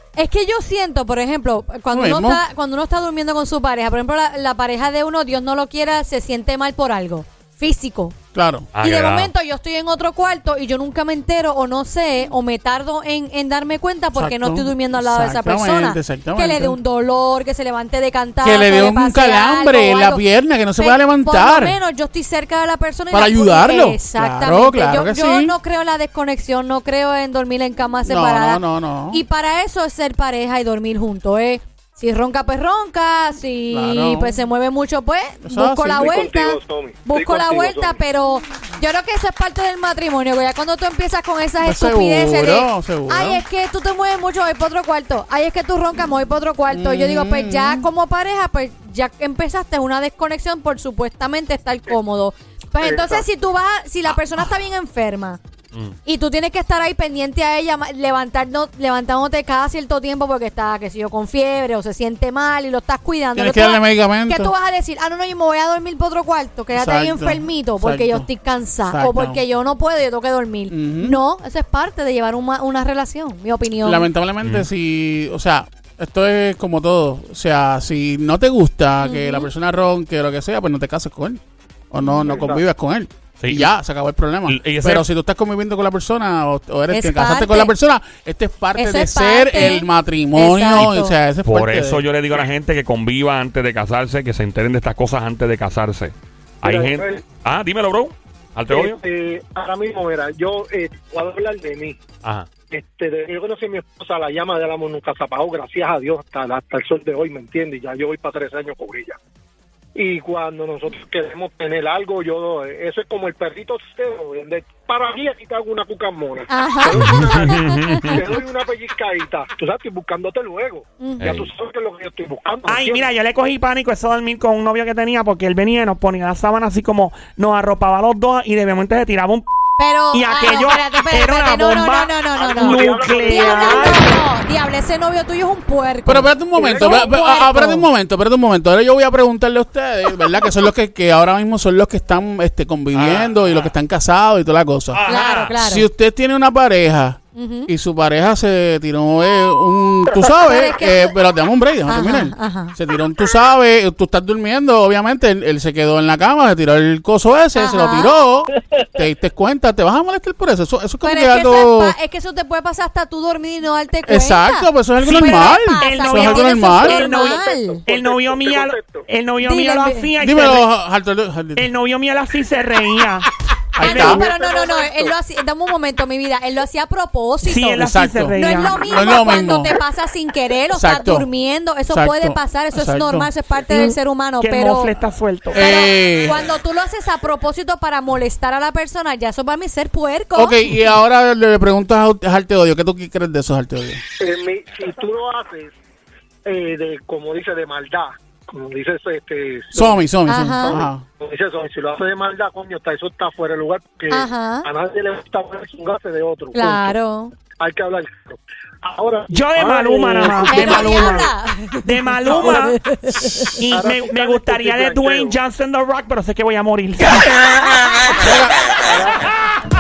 Es que yo siento, por ejemplo, cuando Lo uno, mismo. está, cuando uno está durmiendo con su pareja, por ejemplo, la, la pareja de uno, Dios no lo quiera, se siente mal por algo físico. Claro. Ah, y de qué bravo. momento yo estoy en otro cuarto y yo nunca me entero o no sé o me tardo en, en darme cuenta porque no Exacto. estoy durmiendo al lado de esa Exactamente, persona. exactamente. Que le dé un dolor, que se levante de cantar. Que le dé un pase calambre algo o en la algo. pierna, que no se Pe- pueda levantar. Por lo menos yo estoy cerca de la persona. y Para la puedo- ayudarlo. Exactamente. Claro, claro yo, que yo sí. no creo en la desconexión, no creo en dormir en cama No, separada. no, no, no. Y para eso es ser pareja y dormir juntos. ¿eh? Si ronca, pues ronca. Si Claro. pues, se mueve mucho, pues Eso es busco así. la Estoy vuelta. contigo, Tommy. Estoy Busco la contigo, vuelta, Tommy. pero yo creo que eso es parte del matrimonio, güey. Ya Cuando tú empiezas con esas Pues estupideces seguro, de, seguro. ay, es que tú te mueves mucho, voy para otro cuarto. Ay, es que tú roncas, me voy para otro cuarto. Yo digo, pues ya Mm. como pareja, pues ya empezaste una desconexión por supuestamente estar cómodo. Pues entonces si tú vas, a- si la persona está bien enferma Mm. Y tú tienes que estar ahí pendiente a ella, ma- levantando, levantándote cada cierto tiempo porque está, que si yo, con fiebre o se siente mal y lo estás cuidando. Tienes No que te darle va- medicamento. ¿Qué tú vas a decir? Ah, no, no, yo me voy a dormir por otro cuarto, quédate ahí Exacto, enfermito porque exacto. yo estoy cansada Exacto. o porque yo no puedo, yo tengo que dormir. Ujú. No, eso es parte de llevar una, una relación, mi opinión. Lamentablemente, si, o sea, esto es como todo. O sea, si no te gusta que la persona ronque o lo que sea, pues no te cases con él. O no, no convivas con él. Sí. Y ya, se acabó el problema. Y- y ese- Pero si tú estás conviviendo con la persona o, o eres Es que casaste parte. con la persona, este es parte Eso de es ser parte. el matrimonio. Exacto. O sea, ese es Por parte eso de- yo le digo a la gente que conviva antes de casarse, que se enteren de estas cosas antes de casarse. Hay Mira, gente. Joel. Ah, dímelo, bro. ¿Al te odio? Este, ahora mismo, mira, yo eh, voy a hablar de mí. Ajá. Este, de- yo conocí a mi esposa, la llama del amor nunca se apagó, gracias a Dios, hasta, hasta el sol de hoy, ¿me entiendes? Ya yo voy para tres años con ella. Y cuando nosotros queremos tener algo, yo, eso es como el perrito cero, de- para mí aquí te hago una cucamona. Ajá. Te doy una pellizcadita, tú sabes, estoy buscándote luego. Ya Ey. tú sabes que es lo que yo estoy buscando. ¿me Ay, entiendes? mira, yo le cogí pánico eso de dormir con un novio que tenía porque él venía y nos ponía la sábana así como nos arropaba a los dos y de momento se tiraba un p Pero. Y ah, aquello espérate, espérate, era una espérate, no, no, bomba no, no, no, no, no. nuclear. Diablo, no, diablo, ese novio tuyo es un puerco. Pero espérate un momento, Es un espérate puerco. ah, espérate un momento, espérate un momento. Ahora yo voy a preguntarle a ustedes, ¿verdad? que son los que, que ahora mismo son los que están este, conviviendo Ah, y los que están casados y toda la cosa. Claro, claro. Si usted tiene una pareja y su pareja se tiró eh, un, tú sabes, Pero es que- eh, pero dame un break, déjame Ajá, terminar. ajá. Se tiró un, tú sabes, eh, tú estás durmiendo, obviamente, él, él se quedó en la cama, se tiró el coso ese, se lo Ajá. tiró, te diste cuenta, te vas a molestar por eso, eso, eso es como Pero que es que, eso algo... es, pa- es que eso te puede pasar hasta tú dormir y no darte cuenta. Exacto, pues eso es algo Pero normal. pasa, pues, El eso novio- es algo el novio- el novio- normal. El novio mío, el novio mío Dile, lo dile. hacía y se Dímelo, re- Jalto- Jaltito. el novio mío lo hacía y se reía. Ahí Ah, está. no, pero no, no, no. Él lo hacía, dame un momento, mi vida. Él lo hacía a propósito. Sí, él así se Exacto. no reía. es lo mismo No es lo cuando mismo. te pasa sin querer o Exacto. estás durmiendo. Eso Exacto. puede pasar, eso Exacto. es normal, eso es parte del ser humano. que el pero mofle está suelto. Eh, pero Eh. cuando tú lo haces a propósito para molestar a la persona, ya eso para mí es ser puerco. Ok, y ahora le preguntas a Jarte Odio, ¿qué tú crees de esos Jarte Odio? Eh, mi- si tú lo haces, eh, de, como dice, de maldad, como dice este... Somi, Somi, Somi. Ajá. Ajá. Como Pues dice eso, si lo hace de maldad, coño, está, eso está fuera de lugar, porque Ajá. a nadie le gusta ver chingarse de otro. Claro. punto. Hay que hablar claro. Ahora, Yo de Maluma nada más. De Pero Maluma. diabla. De Maluma. Y Ahora me, me sí sale gustaría porque de Dwayne blanqueo. Johnson The Rock, pero sé que voy a morir.